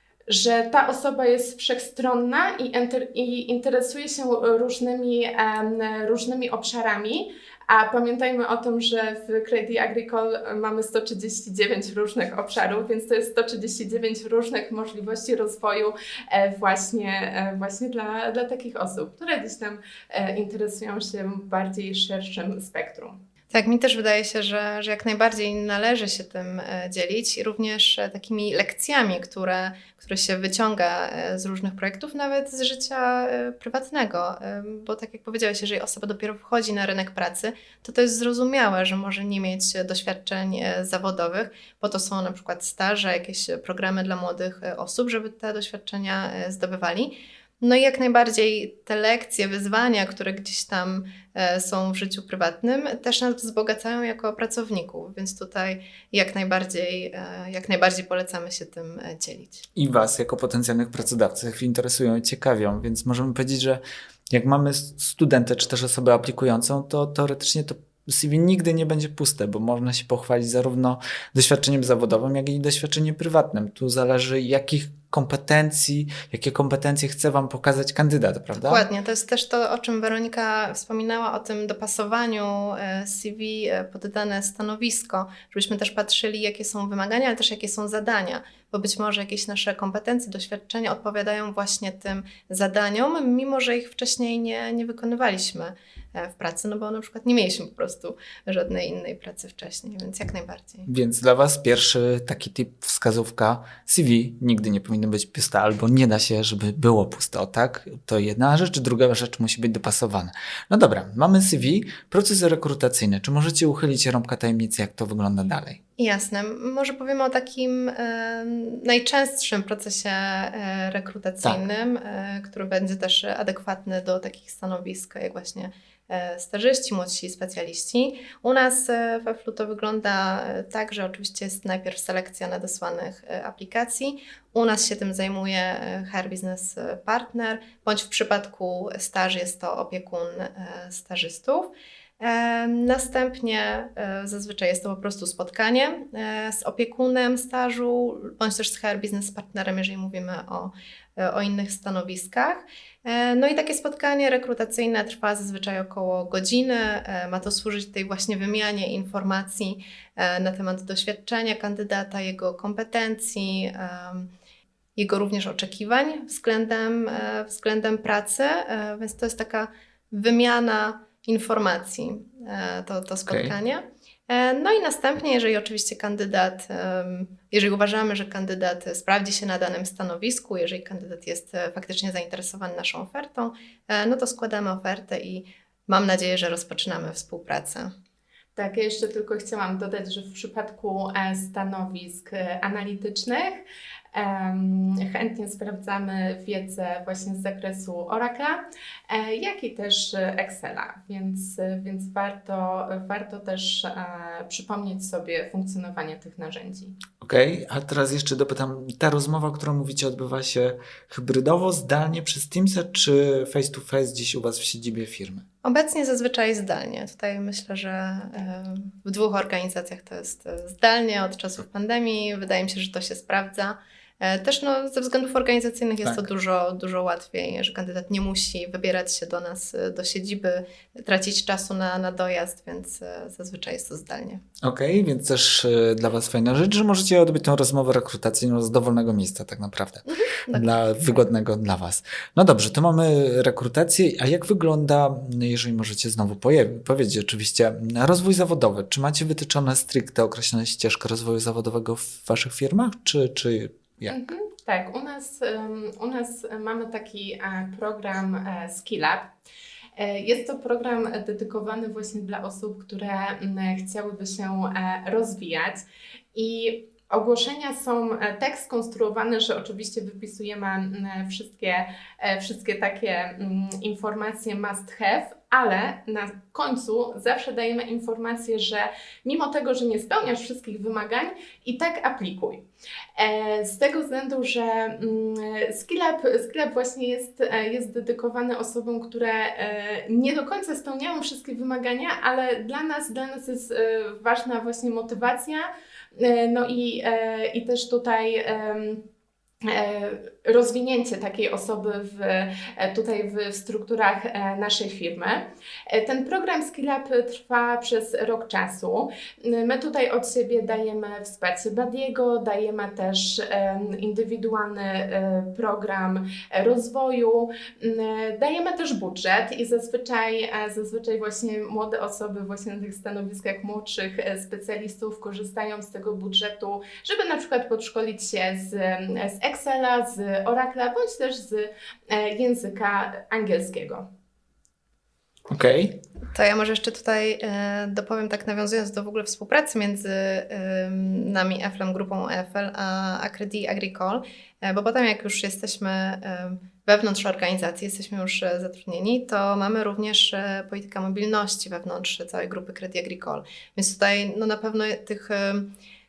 że ta osoba jest wszechstronna i, enter, i interesuje się różnymi, różnymi obszarami, A pamiętajmy o tym, że w Credit Agricole mamy 139 różnych obszarów, więc to jest 139 różnych możliwości rozwoju e, właśnie, e, właśnie dla, dla takich osób, które gdzieś tam interesują się bardziej szerszym spektrum. Tak, mi też wydaje się, że, że jak najbardziej należy się tym e, dzielić i również e, takimi lekcjami, które, które się wyciąga e, z różnych projektów, nawet z życia prywatnego. Bo tak jak powiedziałeś, jeżeli osoba dopiero wchodzi na rynek pracy, to to jest zrozumiałe, że może nie mieć doświadczeń zawodowych, po to są na przykład staże, jakieś programy dla młodych osób, żeby te doświadczenia zdobywali. No i jak najbardziej te lekcje, wyzwania, które gdzieś tam e, są w życiu prywatnym, też nas wzbogacają jako pracowników, więc tutaj jak najbardziej, e, jak najbardziej polecamy się tym e, dzielić. I Was, jako potencjalnych pracodawców, interesują i ciekawią, więc możemy powiedzieć, że jak mamy studentę czy też osobę aplikującą, to teoretycznie to CV nigdy nie będzie puste, bo można się pochwalić zarówno doświadczeniem zawodowym, jak i doświadczeniem prywatnym. Tu zależy, jakich kompetencji, jakie kompetencje chce Wam pokazać kandydat, prawda? Dokładnie, to jest też to, o czym Weronika wspominała, o tym dopasowaniu e, CV e, pod dane stanowisko, żebyśmy też patrzyli, jakie są wymagania, ale też jakie są zadania, bo być może jakieś nasze kompetencje, doświadczenia odpowiadają właśnie tym zadaniom, mimo że ich wcześniej nie, nie wykonywaliśmy w pracy, no bo na przykład nie mieliśmy po prostu żadnej innej pracy wcześniej, więc jak najbardziej. Więc dla Was pierwszy taki tip, wskazówka CV nigdy nie powinno być puste, albo nie da się, żeby było puste, o tak? To jedna rzecz, druga rzecz musi być dopasowana. No dobra, mamy CV, proces rekrutacyjny. Czy możecie uchylić rąbka tajemnicy, jak to wygląda dalej? Jasne. Może powiemy o takim e, najczęstszym procesie e, rekrutacyjnym, e, który będzie też adekwatny do takich stanowisk jak właśnie e, stażyści, młodsi specjaliści. U nas e, we FLU to wygląda e, tak, że oczywiście jest najpierw selekcja nadesłanych aplikacji. U nas się tym zajmuje HR Business Partner, bądź w przypadku staży jest to opiekun stażystów. Następnie e, zazwyczaj jest to po prostu spotkanie e, z opiekunem stażu, bądź też z HR Business Partnerem, jeżeli mówimy o, e, o innych stanowiskach. No i takie spotkanie rekrutacyjne trwa zazwyczaj około godziny. Ma to służyć tej właśnie wymianie informacji na temat doświadczenia kandydata, jego kompetencji, jego również oczekiwań względem, względem pracy, więc to jest taka wymiana informacji, e, to, to spotkanie. E, No i następnie, jeżeli oczywiście kandydat, jeżeli uważamy, że kandydat sprawdzi się na danym stanowisku, jeżeli kandydat jest e, faktycznie zainteresowany naszą ofertą, no to składamy ofertę i mam nadzieję, że rozpoczynamy współpracę. Tak, ja jeszcze tylko chciałam dodać, że w przypadku stanowisk analitycznych chętnie sprawdzamy wiedzę właśnie z zakresu Oracle'a, e, jak i też Excela, więc, więc warto, warto też e, przypomnieć sobie funkcjonowanie tych narzędzi. Okej, a teraz jeszcze dopytam, ta rozmowa, o którą mówicie, odbywa się hybrydowo, zdalnie przez Teamsa, czy face to face gdzieś u Was w siedzibie firmy? Obecnie zazwyczaj zdalnie. Tutaj myślę, że e, w dwóch organizacjach to jest zdalnie od czasów pandemii. Wydaje mi się, że to się sprawdza. E, Też no, ze względów organizacyjnych jest Tak. to dużo, dużo łatwiej, że kandydat nie musi wybierać się do nas, e, do siedziby, tracić czasu na, na dojazd, więc e, zazwyczaj jest to zdalnie. Okej, więc też dla Was fajna rzecz, że możecie odbyć tę rozmowę rekrutacyjną z dowolnego miejsca tak naprawdę, dla wygodnego dla Was. No dobrze, to mamy rekrutację, a jak wygląda, jeżeli możecie znowu powiedzieć oczywiście, rozwój zawodowy? Czy macie wytyczone stricte określone ścieżkę rozwoju zawodowego w Waszych firmach, czy, czy jak? Mhm, tak, u nas, u nas mamy taki e, program e, SkillUp. E, Jest to program dedykowany właśnie dla osób, które chciałyby się rozwijać i ogłoszenia są e, tak skonstruowane, że oczywiście wypisujemy mm, wszystkie, e, wszystkie takie informacje must have, ale na końcu zawsze dajemy informację, że mimo tego, że nie spełniasz wszystkich wymagań, i tak aplikuj. E, Z tego względu, że SkillUp, SkillUp właśnie jest, e, jest dedykowany osobom, które e, nie do końca spełniają wszystkie wymagania, ale dla nas, dla nas jest e, ważna właśnie motywacja, e, no i, e, i też tutaj e, rozwinięcie takiej osoby w, e, tutaj w, strukturach e, naszej firmy. E, Ten program Skill Up trwa przez rok czasu. My tutaj od siebie dajemy wsparcie Badiego, dajemy też indywidualny program rozwoju, dajemy też budżet i zazwyczaj, zazwyczaj właśnie młode osoby właśnie na tych stanowiskach młodszych specjalistów korzystają z tego budżetu, żeby na przykład podszkolić się z, z Excela, z Oracle'a, bądź też z e, języka angielskiego. Okej. To ja może jeszcze tutaj e, dopowiem, tak nawiązując do w ogóle współpracy między nami, EFL-em, grupą EFL, a Accredi Agricole, e, bo potem jak już jesteśmy wewnątrz organizacji, jesteśmy już zatrudnieni, to mamy również politykę mobilności wewnątrz całej grupy Credit Agricole. Więc tutaj no, na pewno tych